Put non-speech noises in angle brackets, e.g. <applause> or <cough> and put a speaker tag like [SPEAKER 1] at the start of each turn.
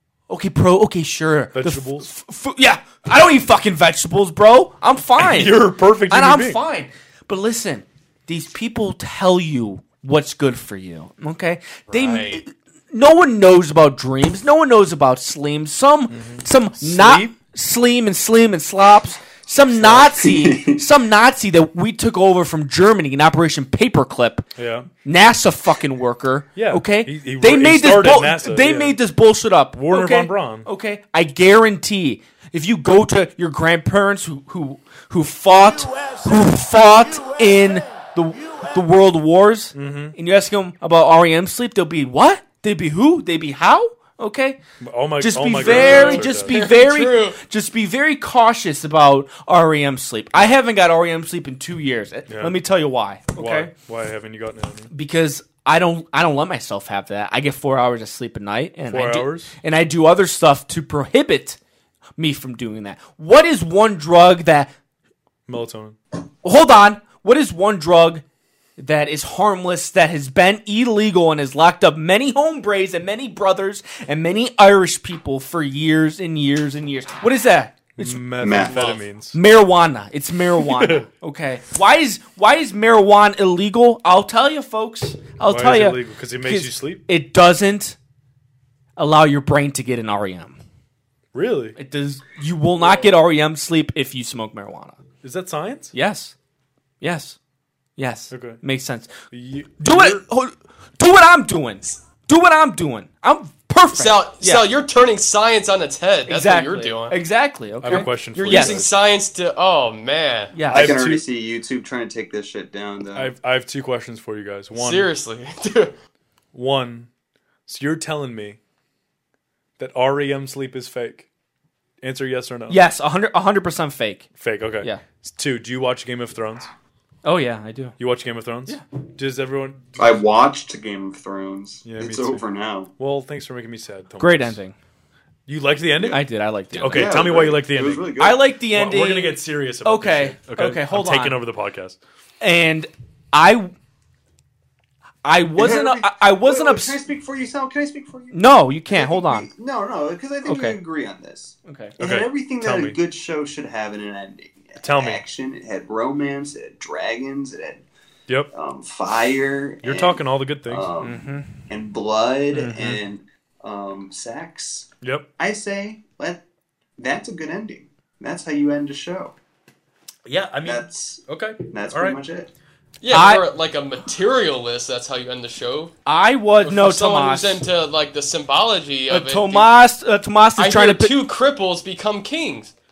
[SPEAKER 1] Oh, okay, pro. Okay, sure. The f-
[SPEAKER 2] Vegetables.
[SPEAKER 1] f- yeah, I don't eat fucking vegetables, bro.
[SPEAKER 2] <laughs>
[SPEAKER 1] I'm fine.
[SPEAKER 2] You're a perfect
[SPEAKER 1] and
[SPEAKER 2] human
[SPEAKER 1] I'm
[SPEAKER 2] being.
[SPEAKER 1] fine. But listen, these people tell you what's good for you. Okay, they. No one knows about dreams. No one knows about sleem. Some,
[SPEAKER 2] Mm-hmm.
[SPEAKER 1] some not sleem and sleem and slops. Some Nazi, some Nazi that we took over from Germany in Operation Paperclip.
[SPEAKER 2] Yeah.
[SPEAKER 1] NASA fucking worker.
[SPEAKER 2] Yeah,
[SPEAKER 1] Okay.
[SPEAKER 2] he- he-
[SPEAKER 1] they
[SPEAKER 2] he
[SPEAKER 1] made this.
[SPEAKER 2] started
[SPEAKER 1] bull-
[SPEAKER 2] NASA,
[SPEAKER 1] they
[SPEAKER 2] yeah.
[SPEAKER 1] made this bullshit up.
[SPEAKER 2] Werner
[SPEAKER 1] okay?
[SPEAKER 2] von Braun.
[SPEAKER 1] Okay. I guarantee, if you go to your grandparents who who who fought who fought in the the world wars,
[SPEAKER 2] Mm-hmm.
[SPEAKER 1] and you ask them about REM sleep, they'll be what? They be who? They be how? Okay.
[SPEAKER 2] All Oh my
[SPEAKER 1] just
[SPEAKER 2] all
[SPEAKER 1] be
[SPEAKER 2] my
[SPEAKER 1] very,
[SPEAKER 2] grandparents are
[SPEAKER 1] just
[SPEAKER 2] dead.
[SPEAKER 1] be very, just be very cautious about REM sleep. I haven't got REM sleep in two years. Let me tell you why. Okay
[SPEAKER 2] Why? Why haven't you gotten it?
[SPEAKER 1] because I don't I don't let myself have that. I get four hours of sleep a night, and
[SPEAKER 2] Four
[SPEAKER 1] I do,
[SPEAKER 2] hours?
[SPEAKER 1] and I do other stuff to prohibit me from doing that. What is one drug that?
[SPEAKER 2] Melatonin.
[SPEAKER 1] Hold on. What is one drug that is harmless that has been illegal and has locked up many hombres and many brothers and many Irish people for years and years and years? What is that? It's
[SPEAKER 2] Methamphetamines.
[SPEAKER 1] marijuana. It's
[SPEAKER 2] <laughs>
[SPEAKER 1] marijuana. okay. Why is why is marijuana illegal? I'll tell you, folks. I'll
[SPEAKER 2] Why
[SPEAKER 1] tell
[SPEAKER 2] is it
[SPEAKER 1] you.
[SPEAKER 2] illegal? 'Cause it makes you sleep?
[SPEAKER 1] It doesn't allow your brain to get an REM.
[SPEAKER 2] Really?
[SPEAKER 1] It does. You will not get REM sleep if you smoke marijuana.
[SPEAKER 2] Is that science?
[SPEAKER 1] Yes. Yes. Yes.
[SPEAKER 2] Okay.
[SPEAKER 1] Makes sense.
[SPEAKER 2] You,
[SPEAKER 1] Do it. hold- Do what I'm doing. Do what I'm doing. I'm perfect.
[SPEAKER 3] Sal,
[SPEAKER 1] Yeah.
[SPEAKER 3] Sal, you're turning science on its head. That's
[SPEAKER 1] exactly.
[SPEAKER 3] what you're doing.
[SPEAKER 1] Exactly. Okay.
[SPEAKER 2] I have a question for
[SPEAKER 3] You're
[SPEAKER 2] you.
[SPEAKER 3] using science to. Oh man.
[SPEAKER 1] Yeah.
[SPEAKER 4] I,
[SPEAKER 2] have
[SPEAKER 4] can already
[SPEAKER 2] two-
[SPEAKER 4] see YouTube trying to take this shit down. Though.
[SPEAKER 2] I've, I have two questions for you guys. One,
[SPEAKER 3] Seriously, <laughs> dude.
[SPEAKER 2] one. So you're telling me that REM sleep is fake? Answer yes or no.
[SPEAKER 1] Yes. 100 percent fake.
[SPEAKER 2] Fake. Okay.
[SPEAKER 1] Yeah.
[SPEAKER 2] Two. Do you watch Game of Thrones?
[SPEAKER 1] Oh yeah, I do.
[SPEAKER 2] You watch Game of Thrones? Yeah. Does everyone?
[SPEAKER 4] I watched Game of Thrones.
[SPEAKER 2] Yeah, me
[SPEAKER 4] it's
[SPEAKER 2] too.
[SPEAKER 4] over now.
[SPEAKER 2] Well, thanks for making me sad. Thomas.
[SPEAKER 1] Great ending.
[SPEAKER 2] You liked the ending?
[SPEAKER 1] I did. I liked it.
[SPEAKER 2] Okay,
[SPEAKER 4] Yeah,
[SPEAKER 2] tell me
[SPEAKER 4] it
[SPEAKER 2] why
[SPEAKER 4] was-
[SPEAKER 2] you like the
[SPEAKER 4] it was
[SPEAKER 2] ending.
[SPEAKER 4] really good.
[SPEAKER 1] I like the
[SPEAKER 2] We're-
[SPEAKER 1] ending.
[SPEAKER 2] We're gonna get serious about this
[SPEAKER 1] Okay,
[SPEAKER 2] shit,
[SPEAKER 1] okay, hold
[SPEAKER 2] I'm taking
[SPEAKER 1] on.
[SPEAKER 2] over the podcast.
[SPEAKER 1] and I, I wasn't. I, I wasn't
[SPEAKER 4] Wait, wait, Can I
[SPEAKER 1] upset.
[SPEAKER 4] speak for you, Sal? Can I speak for you?
[SPEAKER 1] No, you can't. Hold on.
[SPEAKER 4] No, no, because I think
[SPEAKER 1] Okay.
[SPEAKER 4] we agree on this.
[SPEAKER 1] Okay.
[SPEAKER 4] It
[SPEAKER 2] Okay,
[SPEAKER 4] had everything
[SPEAKER 2] tell
[SPEAKER 4] that
[SPEAKER 2] me.
[SPEAKER 4] a good show should have in an ending. It had
[SPEAKER 2] Tell me.
[SPEAKER 4] action, It had romance. It had dragons. It had
[SPEAKER 2] Yep.
[SPEAKER 4] um, fire.
[SPEAKER 2] You're
[SPEAKER 4] and,
[SPEAKER 2] talking all the good things.
[SPEAKER 4] um,
[SPEAKER 1] Mm-hmm.
[SPEAKER 4] and blood and um, sex.
[SPEAKER 2] yep.
[SPEAKER 4] I say let that's a good ending. That's how you end a show.
[SPEAKER 2] Yeah, I mean
[SPEAKER 4] That's
[SPEAKER 2] Okay.
[SPEAKER 4] that's
[SPEAKER 2] all
[SPEAKER 4] pretty
[SPEAKER 2] right.
[SPEAKER 4] much it.
[SPEAKER 3] Yeah,
[SPEAKER 1] I-
[SPEAKER 3] you're like a materialist. That's how you end the show.
[SPEAKER 1] I was no
[SPEAKER 3] For someone
[SPEAKER 1] Tomas.
[SPEAKER 3] who's into like the symbology
[SPEAKER 1] Uh,
[SPEAKER 3] of it.
[SPEAKER 1] Tomas. Uh, Tomas
[SPEAKER 3] I
[SPEAKER 1] is trying
[SPEAKER 3] hear
[SPEAKER 1] to. Pick,
[SPEAKER 3] two cripples become kings.